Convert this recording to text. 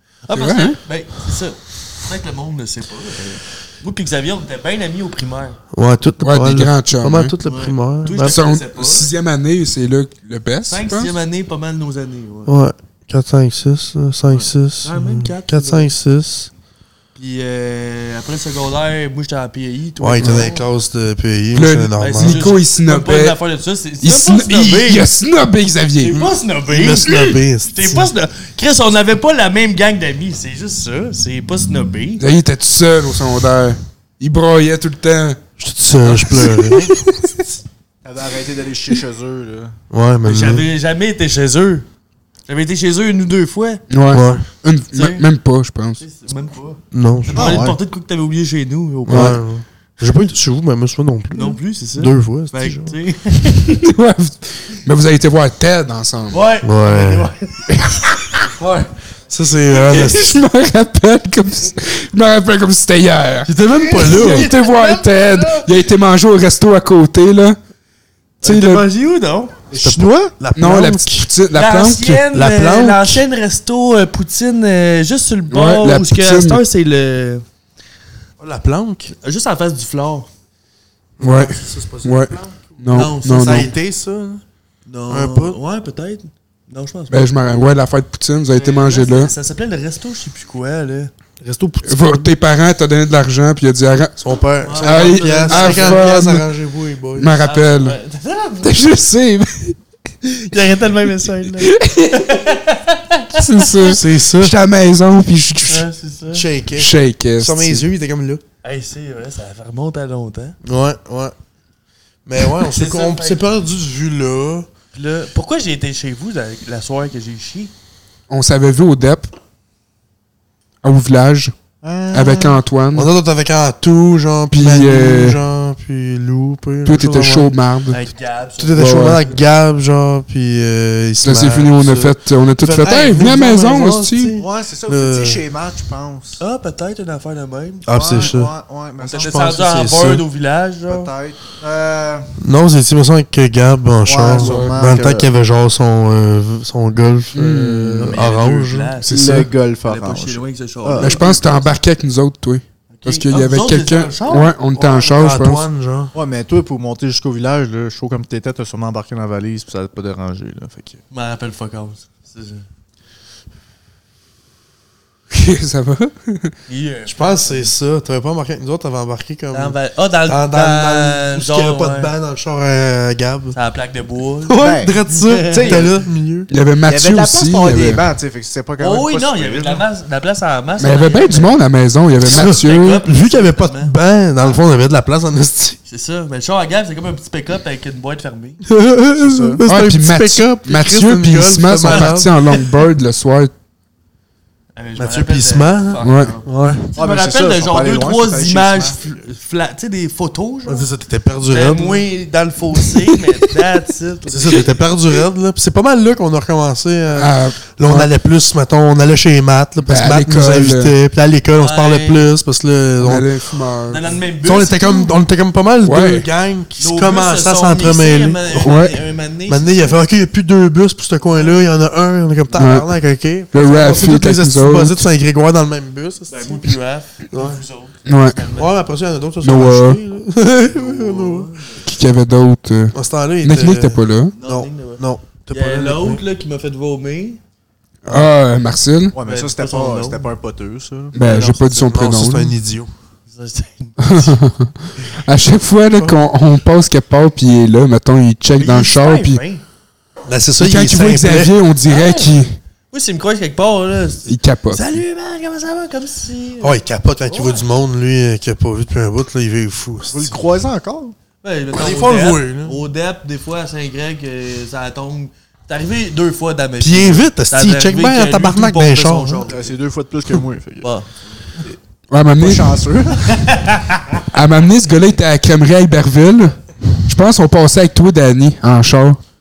Ah, parce C'est vrai, hein? que. Ben, c'est ça. Peut-être que le monde ne sait pas. euh, Moi pis Xavier, on était bien amis au primaire. Ouais, tout Ouais, pas mal, des là. grands chums. Pas mal hein. tout le Ouais. primaire. Toi, Ben, j'étais- Son Je sais pas. sixième année, c'est là le best. je 5 pense. 6 année, pas mal nos années. Ouais. Ouais. 4, 5, 6, 5, 6. Ouais, Ah, même quatre, 4, là. 5, 6. Puis euh, après le secondaire, moi j'étais à PAI. Toi, Ouais, il était dans non. les classes de PI, Le- c'est Ben, normal. c'est Nico, il juste- c'est même pas snobait. une affaire de ça, c'est Il, c'est même pas sno- il- il snobé. a snobé Xavier. T'es pas Il me snobé. snobé. T'es pas snobé. Chris, on n'avait pas la même gang d'amis, c'est juste ça. C'est pas snobé. Xavier était tout seul au secondaire. Il broyait tout le temps. Je suis tout seul, je pleurais. T'avais arrêté d'aller chier chez eux, là. Ouais, mais. là- J'avais jamais été chez eux. J'avais été chez eux une ou deux fois. Ouais. Une- sais. m- même pas, je pense. Même pas. Non, je. Je parlais ouais. de porter de quoi que t'avais oublié chez nous. au père. Ah Ouais. J'ai pas été chez vous, mais moi, souvent non plus. Non Ben, plus, c'est ça. Deux fois, Fait c'était que, genre. tu sais. Ouais. Mais vous avez été voir Ted ensemble. Ouais. Ouais. Ouais. Ça, c'est. euh, le- Je me rappelle comme si, je me rappelle comme si c'était hier. J'étais même pas Il a là. été voir Ted. Il a été manger au resto à côté, là. Tu sais, T'as le- mangé où, non? Chinois? Non, la petite poutine, la planque. L'ancienne, La euh, planque. L'ancienne resto euh, Poutine, euh, juste sur le bord, la où ce que à poutine. cette heure, c'est le. La Oh, planque? Juste en face du flore. Ouais. Ça, c'est pas ça. Ouais. Non, non, Non, ça, non. ça a été ça. là? Non. Un pot? Ouais, peut-être. Non, je pense pas. Ben, je m'en- Ouais, l'affaire de Poutine, vous avez été mangé là. Ben, Ça s'appelait le resto, je sais plus quoi, là. Resto Poutine. Va- Tes parents t'ont donné de l'argent, puis il a dit arrête. Son père. Ouais. 50 Hey, piastres, have 50 piastres, fun. arrangez-vous, les boys. Je m'en rappelle. Ah, Ouais. Je sais, mais Il arrêtait le même essai, là. c'est ça. C'est ça. J'étais à la maison, puis je- je Ouais, c'est ça. je Shake it. shake. Sur mes yeux, il était comme là. Hey, c'est vrai, ça remonte à longtemps. Ouais, ouais. Mais ouais, on s'est C'est con- ça, on fait s'est que- perdu de vue là. Puis là, pourquoi j'ai été chez vous la, la soirée que j'ai chié? On s'avait vu au DEP, au village, Ah. avec Antoine. On a d'autres avec Antou, genre, puis Mm. Puis, Manu, euh, genre, puis Lou, puis... Toi, quelque chose t'étais de chaud, même. marde. Avec Gab. ça. Tout était Ouais, chaud ouais. avec Gab, genre, puis euh, il se Là, c'est marre, fini, on a tout ça. fait, on a tout fait. Hey, venez à la maison, aussi. hostie. Ouais, c'est ça. Le- Vous étiez chez Matt, je pense. Ah, peut-être une affaire de même. Ah, pis c'est Ouais, ça. Ouais, ouais, mais On ça, s'est je pense descendu que en c'est bird ça. au village, genre. Peut-être. Euh, Non, vous étiez, me semble, avec Gab en char, sûrement dans le que- temps qu'il avait, genre, son, euh, son golf euh, Hmm. Mais il y avait deux orange. places. C'est ça. Le golf On est pas chez orange. loin que ce char. Ah. Ben, je pense que t'as embarqué avec nous autres, toi. Parce qu'il y avait quelqu'un. Ouais, on était en char, je pense. Antoine, genre. Ouais, mais toi, pour monter jusqu'au village, là, chaud comme t'étais, t'as sûrement embarqué dans la valise, puis ça t'a pas dérangé. Là, fait que... Je m'en rappelle fuck all. C'est ça. Ça va? Il, euh, Je pense que c'est ça. T'avais pas embarqué avec nous autres, t'avais embarqué comme... dans le val- Ah, dans le. Dans, dans, dans, le- où il n'y avait pas ouais. de bain dans le char à Gab. Dans la plaque de bois. Ouais, drette ça. T'sais, T'étais là, au milieu. Il y avait Ah, Il y avait Mathieu de la place aussi. pour avoir il y des avait- bancs, tu sais, fait que c'était pas quand Oh même oui, pas non, si il y avait pire, de la, là. masse, de la place en masse. Mais il y avait bien du monde à la maison. Il y avait Ça, Mathieu. pick-up. Vu qu'il n'y avait pas de bain, dans le fond, on avait de la place en esti. C'est ça. Mais le char à gaz, c'est comme un petit pick-up avec une boîte fermée. C'est un Ah, puis petit Mathieu, pick-up, Mathieu Chris, puis une gueule, Isma c'est sont malade. partis en longboard le soir. Ah, mais je me Mathieu rappelle puis de- Isma, Fuck. Ouais. Ouais. Je Ah, me mais c'est rappelle ça, de ils sont genre pas allés deux, loin, trois c'est allé chez images Isma. fl- flat, tu sais, des photos, genre. Ah, C'est ça, t'étais perdu Ben, raide. là. moins dans le fossé, mais that's it. C'est ça, t'étais perdu raide, là. Puis c'est pas mal là qu'on a recommencé. euh, Ah, Là, on ouais. allait plus, mettons, on allait chez Matt, là, parce Ben, que à Matt nous l'école, invitait. Puis à l'école, on se Ouais. parlait plus, parce que là, On on- allait fumeur. Dans le même tu bus. sais, on, était comme, on était comme pas mal Ouais. deux gangs qui Nos bus commençaient se à sont s'entremêler. mixés un- Ouais. Un moment donné, Maintenant, il a fait OK, il n'y a plus deux bus pour ce coin-là, il y en a un, on est comme tabarnak, OK. Le Rafi tous était avec les nous exposites Saint-Grégoire dans le même bus. c'est- Ben, moi puis Raph, vous autres. Ouais. Ouais, mais après ça, il y en a d'autres qui se Noah. sont achetés, là. Noah. Qui qu'il y avait d'autres? euh, En ce temps-là, il Nathalie n'était pas là. Non, non. non. t'es Il y a là, l'autre là, qui m'a fait vomir. Ah, euh, Marcel. Ouais, mais Ben, ça, c'était c'est pas son pas, nom. c'était pas un poteux, ça. Ben, Non, j'ai pas dit son non, prénom. ça, C'est là. un idiot. Ça, c'était- À chaque fois là, qu'on on passe quelque part, puis il est là, mettons, il check dans le char, puis Hein? Là, Ben, c'est ça, puis il quand est il voit simple. Xavier, on dirait qu'il Oui, s'il me croise quelque part, là. c'est- il capote. Salut, man, comment ça va? Comme si. Oh, il capote quand il voit du monde, lui, euh, qu'il a pas vu depuis un bout, là, il est fou. Vous le croisez encore? Ben, mettons, Des au fois, on le Dep, voit, là. Au DEP, des fois, à Saint-Greg, euh, ça tombe. C'est arrivé deux fois dans ma vie. Puis il est vite, Ça esti, il avait check arrivé bien que en lui, tabarnak ben, tout dans les pompait son chars. genre. Euh, C'est deux fois de plus que moi. Fait que... Bah, Ouais, à m'amener, Pas chanceux. à m'amener, ce gars-là était à la crèmerie à Iberville. Je pense qu'on passait avec toi, Danny, en char.